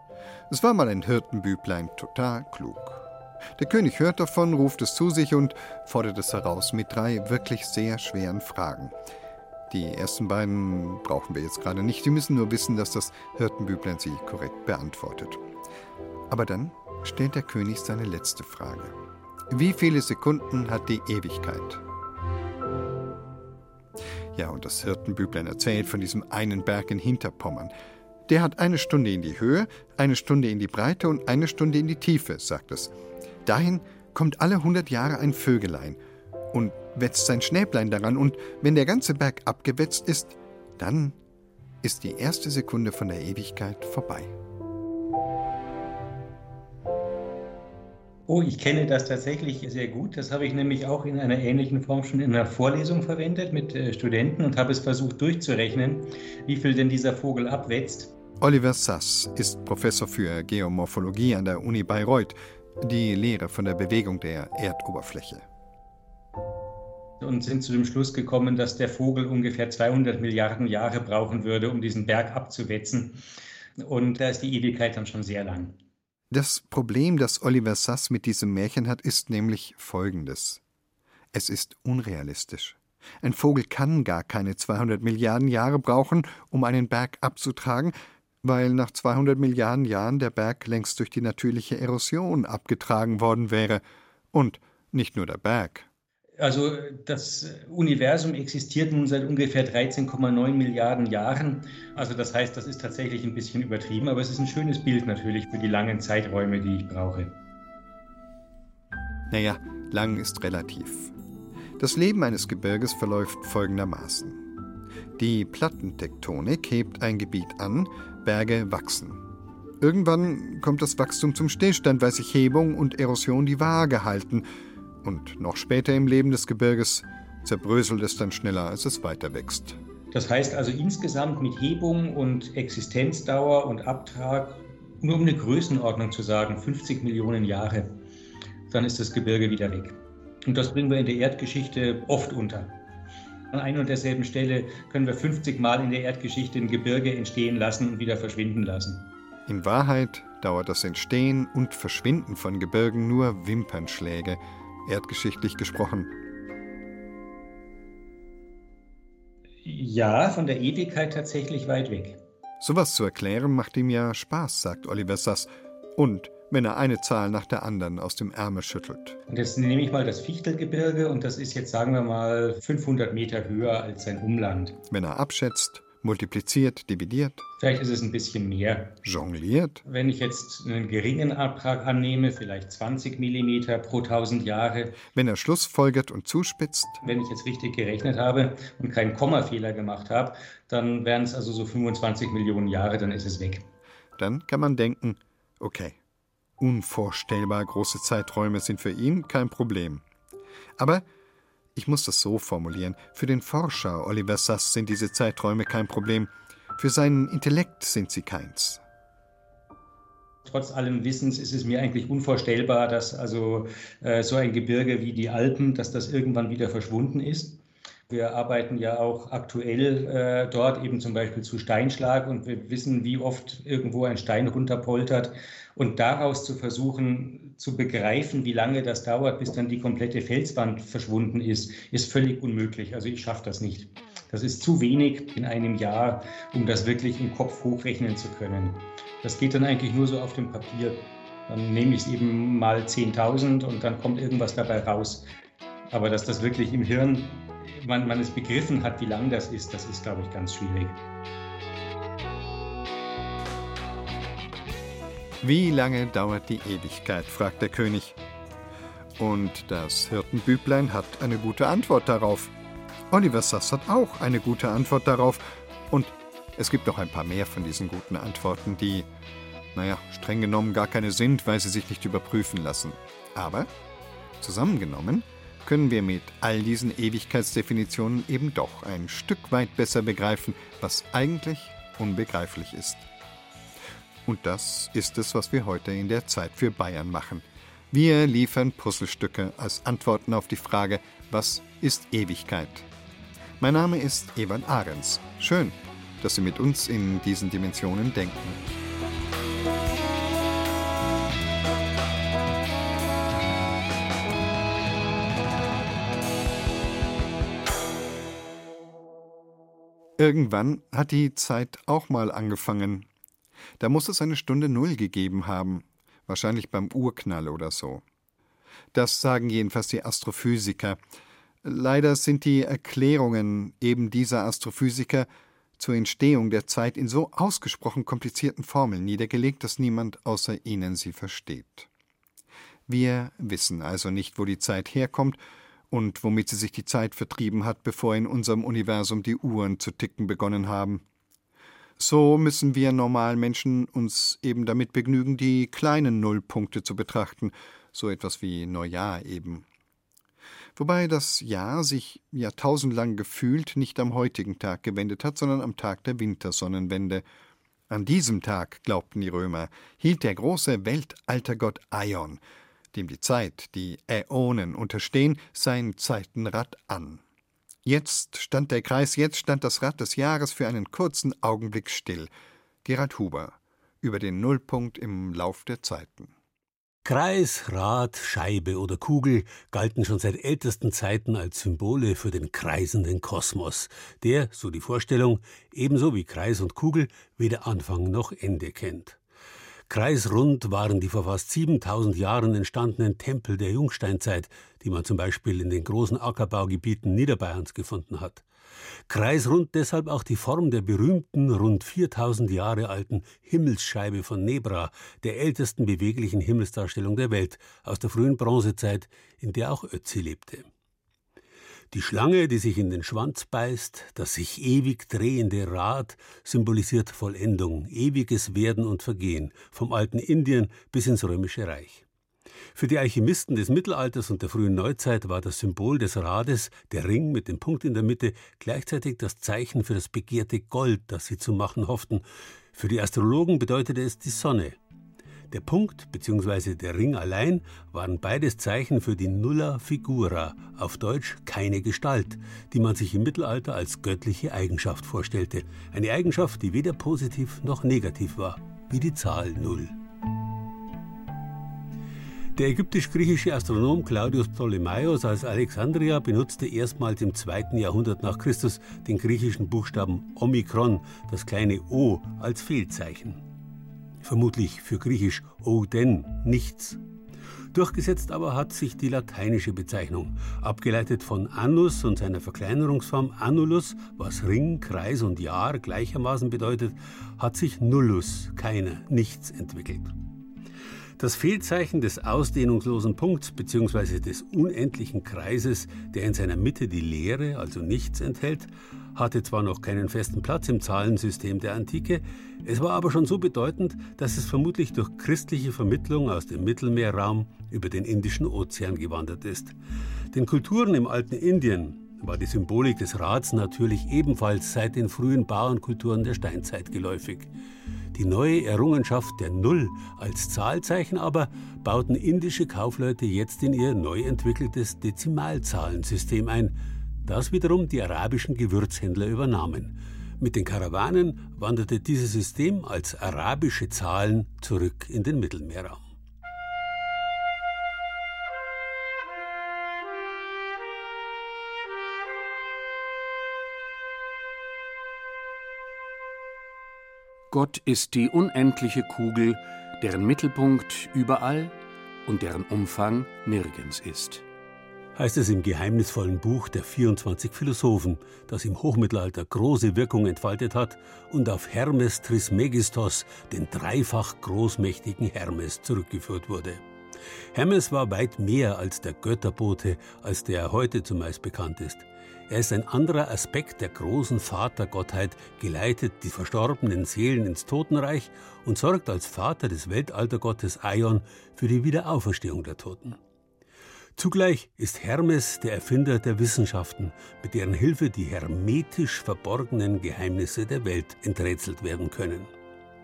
Es war mal ein Hirtenbüblein, total klug. Der König hört davon, ruft es zu sich und fordert es heraus mit drei wirklich sehr schweren Fragen. Die ersten beiden brauchen wir jetzt gerade nicht. Sie müssen nur wissen, dass das Hirtenbüblein sie korrekt beantwortet. Aber dann stellt der König seine letzte Frage. Wie viele Sekunden hat die Ewigkeit? Ja, und das Hirtenbüblein erzählt von diesem einen Berg in Hinterpommern. Der hat eine Stunde in die Höhe, eine Stunde in die Breite und eine Stunde in die Tiefe, sagt es. Dahin kommt alle hundert Jahre ein Vögelein und wetzt sein Schnäblein daran, und wenn der ganze Berg abgewetzt ist, dann ist die erste Sekunde von der Ewigkeit vorbei. Oh, ich kenne das tatsächlich sehr gut. Das habe ich nämlich auch in einer ähnlichen Form schon in einer Vorlesung verwendet mit äh, Studenten und habe es versucht durchzurechnen, wie viel denn dieser Vogel abwetzt. Oliver Sass ist Professor für Geomorphologie an der Uni Bayreuth, die Lehre von der Bewegung der Erdoberfläche. Und sind zu dem Schluss gekommen, dass der Vogel ungefähr 200 Milliarden Jahre brauchen würde, um diesen Berg abzuwetzen. Und da ist die Ewigkeit dann schon sehr lang. Das Problem, das Oliver Sass mit diesem Märchen hat, ist nämlich folgendes. Es ist unrealistisch. Ein Vogel kann gar keine 200 Milliarden Jahre brauchen, um einen Berg abzutragen, weil nach 200 Milliarden Jahren der Berg längst durch die natürliche Erosion abgetragen worden wäre. Und nicht nur der Berg. Also das Universum existiert nun seit ungefähr 13,9 Milliarden Jahren. Also das heißt, das ist tatsächlich ein bisschen übertrieben, aber es ist ein schönes Bild natürlich für die langen Zeiträume, die ich brauche. Naja, lang ist relativ. Das Leben eines Gebirges verläuft folgendermaßen. Die Plattentektonik hebt ein Gebiet an, Berge wachsen. Irgendwann kommt das Wachstum zum Stillstand, weil sich Hebung und Erosion die Waage halten. Und noch später im Leben des Gebirges zerbröselt es dann schneller, als es weiter wächst. Das heißt also insgesamt mit Hebung und Existenzdauer und Abtrag, nur um eine Größenordnung zu sagen, 50 Millionen Jahre, dann ist das Gebirge wieder weg. Und das bringen wir in der Erdgeschichte oft unter. An einer und derselben Stelle können wir 50 Mal in der Erdgeschichte ein Gebirge entstehen lassen und wieder verschwinden lassen. In Wahrheit dauert das Entstehen und Verschwinden von Gebirgen nur Wimpernschläge, erdgeschichtlich gesprochen. Ja, von der Ewigkeit tatsächlich weit weg. Sowas zu erklären macht ihm ja Spaß, sagt Oliver Sass. Und wenn er eine Zahl nach der anderen aus dem Ärmel schüttelt. Und jetzt nehme ich mal das Fichtelgebirge und das ist jetzt, sagen wir mal, 500 Meter höher als sein Umland. Wenn er abschätzt, multipliziert, dividiert. Vielleicht ist es ein bisschen mehr. Jongliert. Wenn ich jetzt einen geringen Abtrag annehme, vielleicht 20 Millimeter pro 1000 Jahre. Wenn er schlussfolgert und zuspitzt. Wenn ich jetzt richtig gerechnet habe und keinen Kommafehler gemacht habe, dann wären es also so 25 Millionen Jahre, dann ist es weg. Dann kann man denken, okay, Unvorstellbar große Zeiträume sind für ihn kein Problem. Aber ich muss das so formulieren, für den Forscher Oliver Sass sind diese Zeiträume kein Problem, für seinen Intellekt sind sie keins. Trotz allem Wissens ist es mir eigentlich unvorstellbar, dass also äh, so ein Gebirge wie die Alpen, dass das irgendwann wieder verschwunden ist. Wir arbeiten ja auch aktuell äh, dort eben zum Beispiel zu Steinschlag und wir wissen, wie oft irgendwo ein Stein runterpoltert. Und daraus zu versuchen zu begreifen, wie lange das dauert, bis dann die komplette Felswand verschwunden ist, ist völlig unmöglich. Also ich schaffe das nicht. Das ist zu wenig in einem Jahr, um das wirklich im Kopf hochrechnen zu können. Das geht dann eigentlich nur so auf dem Papier. Dann nehme ich es eben mal 10.000 und dann kommt irgendwas dabei raus. Aber dass das wirklich im Hirn man, man es begriffen hat, wie lang das ist, das ist, glaube ich, ganz schwierig. Wie lange dauert die Ewigkeit? fragt der König. Und das Hirtenbüblein hat eine gute Antwort darauf. Oliver Sass hat auch eine gute Antwort darauf. Und es gibt noch ein paar mehr von diesen guten Antworten, die, naja, streng genommen gar keine sind, weil sie sich nicht überprüfen lassen. Aber zusammengenommen können wir mit all diesen Ewigkeitsdefinitionen eben doch ein Stück weit besser begreifen, was eigentlich unbegreiflich ist. Und das ist es, was wir heute in der Zeit für Bayern machen. Wir liefern Puzzlestücke als Antworten auf die Frage, was ist Ewigkeit? Mein Name ist Evan Ahrens. Schön, dass Sie mit uns in diesen Dimensionen denken. Irgendwann hat die Zeit auch mal angefangen. Da muss es eine Stunde Null gegeben haben, wahrscheinlich beim Urknall oder so. Das sagen jedenfalls die Astrophysiker. Leider sind die Erklärungen eben dieser Astrophysiker zur Entstehung der Zeit in so ausgesprochen komplizierten Formeln niedergelegt, dass niemand außer ihnen sie versteht. Wir wissen also nicht, wo die Zeit herkommt und womit sie sich die Zeit vertrieben hat, bevor in unserem Universum die Uhren zu ticken begonnen haben. So müssen wir normalen Menschen uns eben damit begnügen, die kleinen Nullpunkte zu betrachten, so etwas wie Neujahr eben. Wobei das Jahr sich jahrtausendlang gefühlt nicht am heutigen Tag gewendet hat, sondern am Tag der Wintersonnenwende. An diesem Tag, glaubten die Römer, hielt der große Weltaltergott Aion dem die Zeit, die Äonen unterstehen, sein Zeitenrad an. Jetzt stand der Kreis, jetzt stand das Rad des Jahres für einen kurzen Augenblick still. Gerhard Huber über den Nullpunkt im Lauf der Zeiten. Kreis, Rad, Scheibe oder Kugel galten schon seit ältesten Zeiten als Symbole für den kreisenden Kosmos, der, so die Vorstellung, ebenso wie Kreis und Kugel weder Anfang noch Ende kennt. Kreisrund waren die vor fast 7000 Jahren entstandenen Tempel der Jungsteinzeit, die man zum Beispiel in den großen Ackerbaugebieten Niederbayerns gefunden hat. Kreisrund deshalb auch die Form der berühmten, rund 4000 Jahre alten Himmelsscheibe von Nebra, der ältesten beweglichen Himmelsdarstellung der Welt aus der frühen Bronzezeit, in der auch Ötzi lebte. Die Schlange, die sich in den Schwanz beißt, das sich ewig drehende Rad, symbolisiert Vollendung, ewiges Werden und Vergehen, vom alten Indien bis ins römische Reich. Für die Alchemisten des Mittelalters und der frühen Neuzeit war das Symbol des Rades, der Ring mit dem Punkt in der Mitte, gleichzeitig das Zeichen für das begehrte Gold, das sie zu machen hofften. Für die Astrologen bedeutete es die Sonne, der Punkt bzw. der Ring allein waren beides Zeichen für die Nulla Figura, auf Deutsch keine Gestalt, die man sich im Mittelalter als göttliche Eigenschaft vorstellte. Eine Eigenschaft, die weder positiv noch negativ war, wie die Zahl Null. Der ägyptisch-griechische Astronom Claudius Ptolemaios aus Alexandria benutzte erstmals im zweiten Jahrhundert nach Christus den griechischen Buchstaben Omikron, das kleine O, als Fehlzeichen vermutlich für Griechisch Oden, nichts. Durchgesetzt aber hat sich die lateinische Bezeichnung, abgeleitet von annus und seiner Verkleinerungsform annulus, was Ring, Kreis und Jahr gleichermaßen bedeutet, hat sich nullus, keiner, nichts entwickelt. Das Fehlzeichen des ausdehnungslosen Punkts bzw. des unendlichen Kreises, der in seiner Mitte die Leere, also nichts enthält, hatte zwar noch keinen festen Platz im Zahlensystem der Antike, es war aber schon so bedeutend, dass es vermutlich durch christliche Vermittlung aus dem Mittelmeerraum über den Indischen Ozean gewandert ist. Den Kulturen im alten Indien war die Symbolik des Rats natürlich ebenfalls seit den frühen Bauernkulturen der Steinzeit geläufig. Die neue Errungenschaft der Null als Zahlzeichen aber bauten indische Kaufleute jetzt in ihr neu entwickeltes Dezimalzahlensystem ein, das wiederum die arabischen Gewürzhändler übernahmen. Mit den Karawanen wanderte dieses System als arabische Zahlen zurück in den Mittelmeerraum. Gott ist die unendliche Kugel, deren Mittelpunkt überall und deren Umfang nirgends ist heißt es im geheimnisvollen Buch der 24 Philosophen, das im Hochmittelalter große Wirkung entfaltet hat und auf Hermes Trismegistos, den dreifach großmächtigen Hermes, zurückgeführt wurde. Hermes war weit mehr als der Götterbote, als der er heute zumeist bekannt ist. Er ist ein anderer Aspekt der großen Vatergottheit, geleitet die verstorbenen Seelen ins Totenreich und sorgt als Vater des Weltaltergottes Aion für die Wiederauferstehung der Toten. Zugleich ist Hermes der Erfinder der Wissenschaften, mit deren Hilfe die hermetisch verborgenen Geheimnisse der Welt enträtselt werden können.